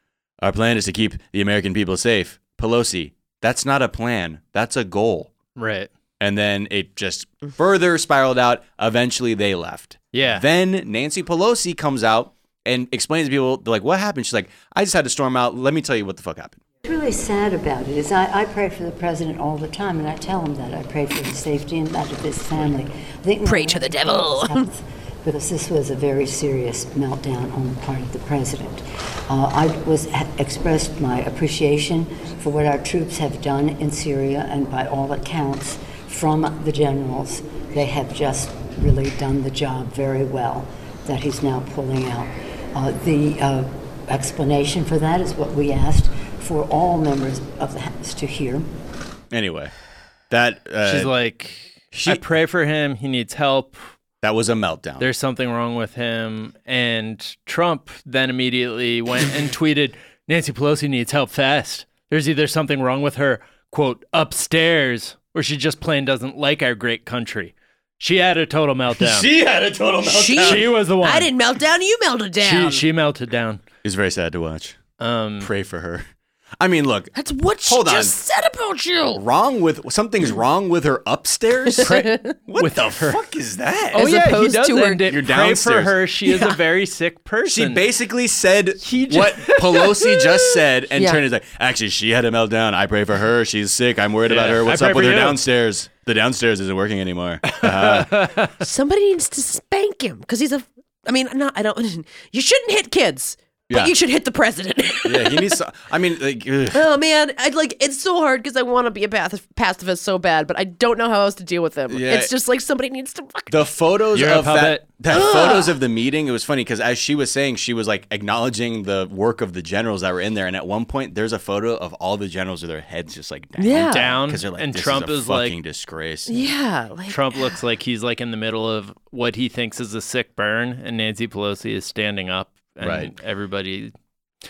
Our plan is to keep the American people safe. Pelosi: That's not a plan. That's a goal. Right. And then it just further spiraled out. Eventually, they left. Yeah. Then Nancy Pelosi comes out and explains to people, they're like, "What happened?" She's like, "I just had to storm out. Let me tell you what the fuck happened." What's really sad about it is I, I pray for the president all the time, and I tell him that I pray for his safety and that of his family. I think Pray to the devil. health, because this was a very serious meltdown on the part of the president. Uh, I was ha- expressed my appreciation for what our troops have done in Syria, and by all accounts, from the generals, they have just really done the job very well that he's now pulling out. Uh, the uh, explanation for that is what we asked for all members of the House to hear. Anyway, that uh, She's like, she- I pray for him. He needs help. that was a meltdown. There's something wrong with him. And Trump then immediately went and tweeted, Nancy Pelosi needs help fast. There's either something wrong with her, quote, upstairs, or she just plain doesn't like our great country. She had a total meltdown. she, had a total She, was the one. I didn't melt down, you melted She, down. she melted down. It's very sad to watch. Um, Pray for her. I mean, look, That's what she Hold on. just said about you. wrong with something's wrong with her upstairs. what Mm. With the her. fuck is that? oh, As yeah, he opposed does to her- end it. You're pray for downstairs. her. She is a very sick she person. basically said He what just- Pelosi just said and Yeah. turned it like, actually, she had a meltdown. I pray for her. She's sick. I'm worried about Yeah. her. I What's pray up with for her you." downstairs? The downstairs isn't working anymore. Somebody needs to spank him because he's a. I mean, not. I don't. You shouldn't hit kids, Yeah. but you should hit the president. yeah, he needs. Some, I mean, like, ugh. Oh man, I like it's so hard because I want to be a path- pacifist so bad, but I don't know how else to deal with him. Yeah. It's just like somebody needs to fucking. the photos You're a of that, puppet. that photos of the meeting it was funny because as she was saying she was like acknowledging the work of the generals that were in there and at one point there's a photo of all the generals with their heads just like down Yeah. down. because they're like and this Trump is, a is fucking like, disgrace Yeah, like Trump looks like he's like in the middle of what he thinks is a sick burn, and Nancy Pelosi is standing up, and Right. everybody.